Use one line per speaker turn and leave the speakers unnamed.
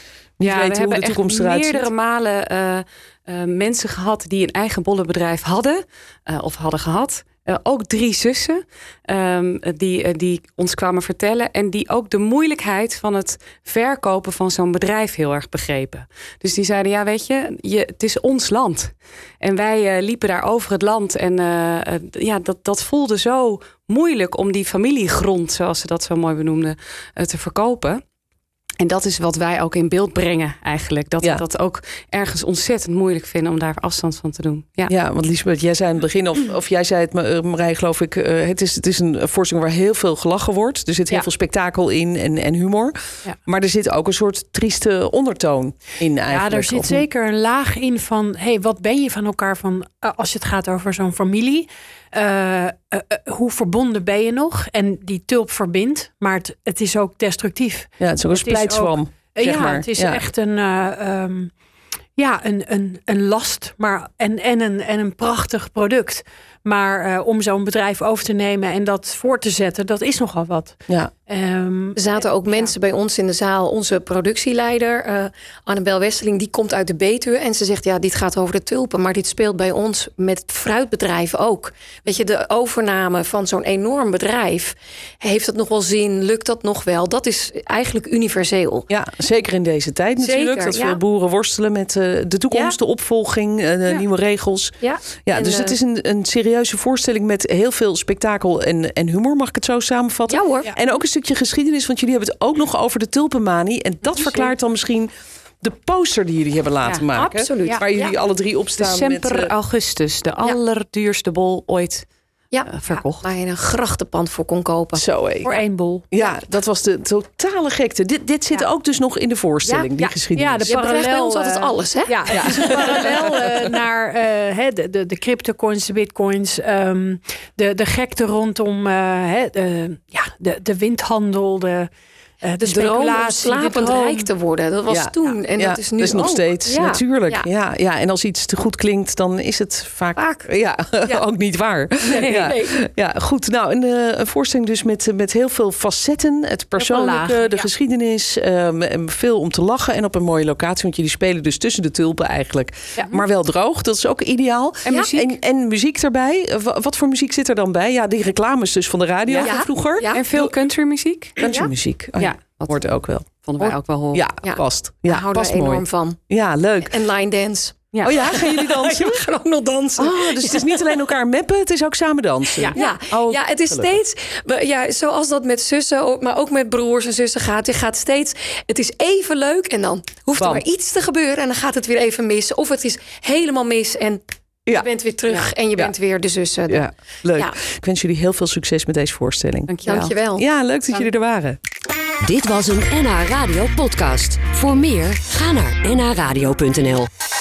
niet
Ja, we
weten hoe
hebben
de toekomst
echt
eruit
meerdere
ziet?
malen eh, eh, mensen gehad die een eigen bollenbedrijf hadden eh, of hadden gehad. Eh, ook drie zussen ehm, die, eh, die ons kwamen vertellen. En die ook de moeilijkheid van het verkopen van zo'n bedrijf heel erg begrepen. Dus die zeiden, ja weet je, je het is ons land. En wij eh, liepen daar over het land. En eh, eh, ja, dat, dat voelde zo moeilijk om die familiegrond, zoals ze dat zo mooi benoemden, eh, te verkopen. En dat is wat wij ook in beeld brengen eigenlijk. Dat
Ja.
we dat ook ergens ontzettend moeilijk vinden om daar afstand van te doen. Ja,
Ja, want Liesbeth, jij zei aan het begin, of, of jij zei het, maar, eh, Marij, geloof ik. eh, het, is, het is een voorstelling waar heel veel gelachen wordt. Er zit heel
Ja.
veel spektakel in en, en humor.
Ja.
Maar er zit ook een soort trieste ondertoon in eigenlijk.
Ja, er
of
zit
niet?
zeker een laag in van... hey, wat ben je van elkaar van, eh, als het gaat over zo'n familie? Eh, eh, eh, hoe verbonden ben je nog? En die tulp verbindt, maar het, het is ook destructief.
Ja, het is ook een
Het is
splijtswam.
Eh,
zeg
ja,
maar.
het is
Ja.
echt een... eh, ehm, ja, een, een, een last maar, en, en, een, en een prachtig product. Maar eh, om zo'n bedrijf over te nemen en dat voor te zetten, dat is nogal wat.
Ja.
Ehm,
Er zaten ook mensen bij ons in de zaal. Onze productieleider, eh Annabel Westeling, die komt uit de Betuwe. En ze zegt, ja, dit gaat over de tulpen. Maar dit speelt bij ons met fruitbedrijven ook. Weet je, de overname van zo'n enorm bedrijf. Heeft dat nog wel zin? Lukt dat nog wel? Dat is eigenlijk universeel.
ja, zeker in deze tijd natuurlijk.
Zeker,
dat
ja.
veel boeren worstelen met eh, de toekomst,
Ja.
de opvolging, eh, de
Ja.
nieuwe regels.
Ja,
Ja,
En,
dus het
eh,
is een, een serieuze voorstelling met heel veel spektakel en, en humor, mag ik het zo samenvatten?
Ja hoor.
En ook een stukje geschiedenis, want jullie hebben het ook nog over de tulpenmanie. En dat verklaart dan misschien de poster die jullie hebben laten maken.
absoluut. Ja,
Waar jullie
ja.
alle drie op staan.
December,
met, eh,
augustus. De allerduurste bol ooit
Ja,
eh, verkocht.
waar je een grachtenpand oh. voor kon kopen.
zo hé.
Voor één bol.
Ja, dat was de totale gekte. Dit, dit zit ook dus nog in de voorstelling,
Ja,
die
ja.
geschiedenis.
Ja, de
Je krijgt bij
Parallel,
ons altijd
eh,
alles, hè?
Ja, het is een parallel eh, naar eh, hè, de, de, de cryptocoins, de bitcoins, ehm, de, de gekte rondom eh, hè, de, ja, de, de windhandel, de, eh, de,
De droom om
speculatie, de
slapend
droom.
rijk te worden. Dat was
Ja.
toen en
Ja, dus
dat is nu
nog
ook.
steeds,
Ja.
natuurlijk. Ja.
Ja.
Ja, en als iets te goed klinkt, dan is het vaak,
Vaak.
Ja,
Ja.
ook niet waar. ja.
nee.
ja, goed. Nou, een, eh, een voorstelling dus met, met heel veel facetten. Het persoonlijke,
lagen,
de
ja.
geschiedenis. ehm, en veel om te lachen en op een mooie locatie. Want jullie spelen dus tussen de tulpen eigenlijk. Maar wel droog, dat is ook ideaal.
En muziek.
En, en muziek erbij. Eh, wa- Wat voor muziek zit er dan bij? Ja, die reclames dus van de radio
Ja.
van vroeger.
Ja.
En veel countrymuziek.
Countrymuziek. Oh, ja.
Ja, wat
Hoort ook wel.
vonden wij ook wel horen.
Ja,
Ja.
past.
Daar
Ja,
houden we
past
enorm
mooi.
van.
Ja, leuk.
En line dance.
Ja.
Oh ja, gaan jullie dansen?
We gaan ook nog dansen.
Oh, dus het is niet alleen elkaar meppen, het is ook samen dansen.
Ja, ja.
Oh,
ja het is
gelukkig.
steeds, we- ja, zoals dat met zussen, ook- maar ook met broers en zussen gaat. Je gaat steeds, het is even leuk en dan hoeft
Bam.
er maar iets te gebeuren en dan gaat het weer even mis. Of het is helemaal mis en
Ja.
je bent weer terug en je
Ja.
bent weer de zussen.
Ja, leuk.
Ja.
Ik wens jullie heel veel succes met deze voorstelling.
Dankjewel.
Dankjewel.
Ja, leuk dat jullie er waren.
Dit was een NH Radio podcast. Voor meer, ga naar nhradio.nl.